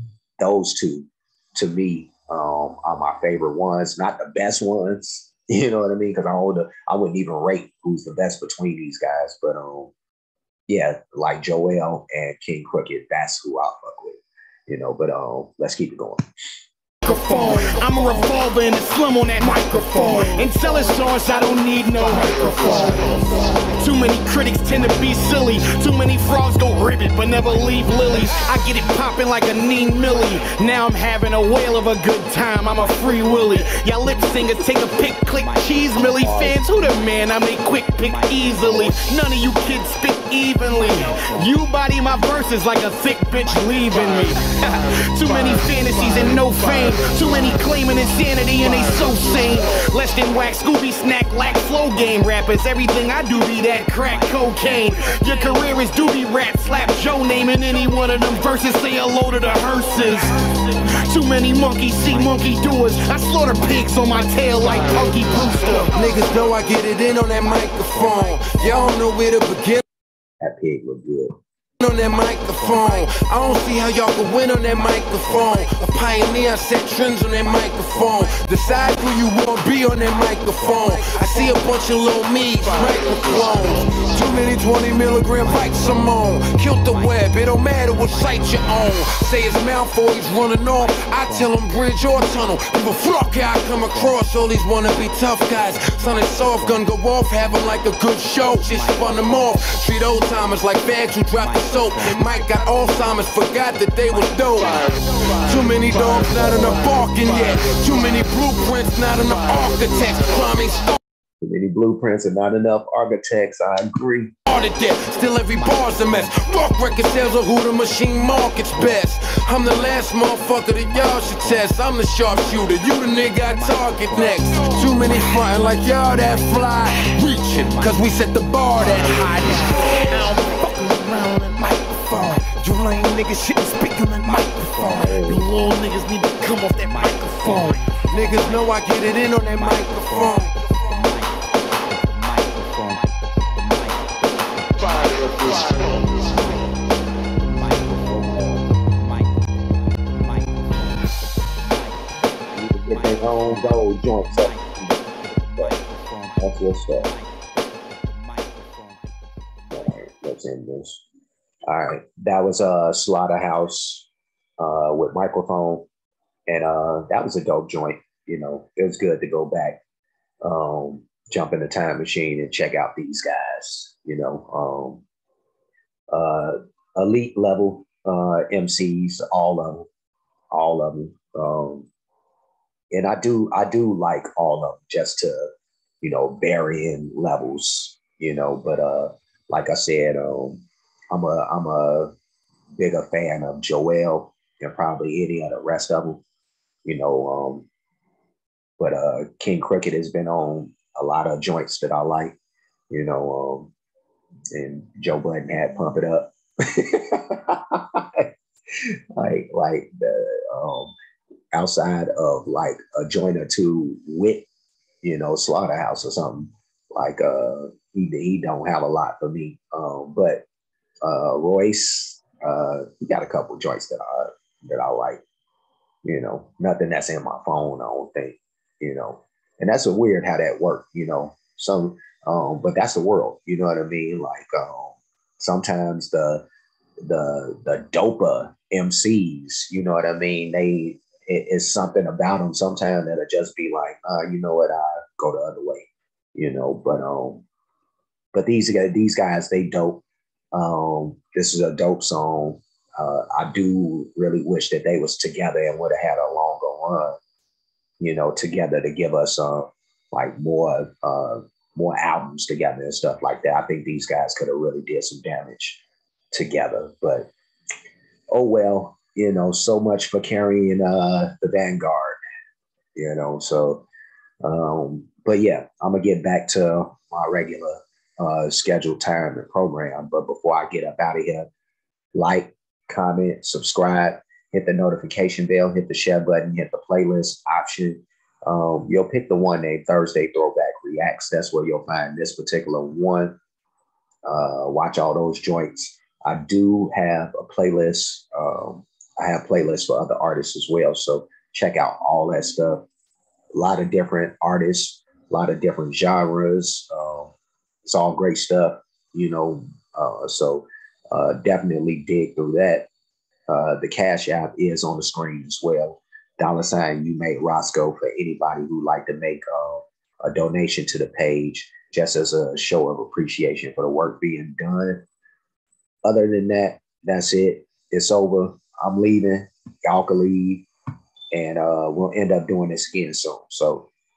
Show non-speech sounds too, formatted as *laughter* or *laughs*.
those two, to me, um, are my favorite ones. Not the best ones, *laughs* you know what I mean? Because I don't, I wouldn't even rate who's the best between these guys. But um, yeah, like Joell and KXNG Crooked, that's who I fuck with, you know. But um, let's keep it going. Microphone. I'm a revolver in the slum on that microphone. And telling songs I don't need no microphone. Too many critics tend to be silly. Too many frogs go ribbit but never leave lilies. I get it popping like a Neen Millie. Now I'm having a whale of a good time. I'm a free willy. Y'all lip singers take a pick, click, cheese millie. Fans, who the man? I make quick pick easily. None of you kids spit evenly. You body my verses like a thick bitch leaving me. *laughs* Too many fantasies and no fame. Too many claiming insanity and they so sane. Less than wax, Scooby snack, lack flow game rappers. Everything I do be that crack cocaine. Your career is doobie rap, slap Joe name in any one of them verses. Say hello to the hearses. Too many monkeys see monkey doers. I slaughter pigs on my tail like Punky Brewster. Niggas know I get it in on that microphone. Y'all don't know where to begin. That pig look good. On that microphone. I don't see how y'all can win on that microphone. A pioneer, I set trends on that microphone. Decide who you want to be on that microphone. I see a bunch of little me's, microphones. Too many 20 milligram bikes I'm on. Killed the web, it don't matter what site you own. Say his mouth or he's running off. I tell him bridge or tunnel. Give a fuck how I come across all these wanna be tough guys. Son and soft gun go off, have 'em like a good show. Just spun them off. Treat old timers like bags who drop the soap. Mike got Alzheimer's, forgot that they was dope. Too many dogs, not enough barking yet. Too many blueprints, not enough architects. Climbing Too many blueprints and not enough architects. I agree. Still every bar's a mess. Fuck record sales or who the machine markets best. I'm the last motherfucker that y'all should test. I'm the sharpshooter. You the nigga I target next. Too many frontin' like y'all that fly. Reaching, cause we set the bar that high. Around that microphone. You lame niggas shouldn't speak on that microphone. You little niggas need to come off that microphone. Niggas know I get it in on that microphone. Get their own gold joints up. That's what's up. Let's end this. All right, that was uh Slaughterhouse uh with microphone, and uh that was a dope joint. You know, it was good to go back, um, jump in the time machine and check out these guys. You know, um, uh, elite level uh MCs, all of them, all of them. Um, and I do, I do like all of them, just to you know varying levels. You know, but uh, like I said, um, I'm a I'm a bigger fan of Joell than probably any of the rest of them. You know, um, but uh, KXNG Crooked has been on a lot of joints that I like. You know, um, and Joe Budden had Pump It Up. *laughs* like like the um, outside of like a joint or two with you know Slaughterhouse or something like uh he he don't have a lot for me. Um, but uh, Royce, uh, he got a couple joints that I that I like. You know, nothing that's in my phone. I don't think. You know, and that's a weird how that worked. You know, some, um, but that's the world. You know what I mean? Like, um, sometimes the the the dopa MCs. You know what I mean? They it, it's something about them. Sometimes that'll just be like, uh, you know what? I go the other way. You know, but um, but these these guys, they dope. Um, this is a dope song. Uh, I do really wish that they was together and would have had a longer run, you know, together to give us uh, like more uh, more albums together and stuff like that. I think these guys could have really did some damage together, but oh well, you know, so much for carrying uh, the vanguard, you know. So, um, but yeah, I'm gonna get back to my regular uh, scheduled time and program. But before I get up out of here, like, comment, subscribe, hit the notification bell, hit the share button, hit the playlist option. Um, you'll pick the one named Thursday Throwback Reacts. That's where you'll find this particular one. Uh, watch all those joints. I do have a playlist. Um, I have playlists for other artists as well. So check out all that stuff. A lot of different artists, a lot of different genres. Um, it's all great stuff, you know. Uh, so uh, definitely dig through that. Uh, the Cash App is on the screen as well. dollar sign you make Roskoe for anybody who like to make uh, a donation to the page just as a show of appreciation for the work being done. Other than that, that's it. It's over. I'm leaving. Y'all can leave. And uh, we'll end up doing this again soon. So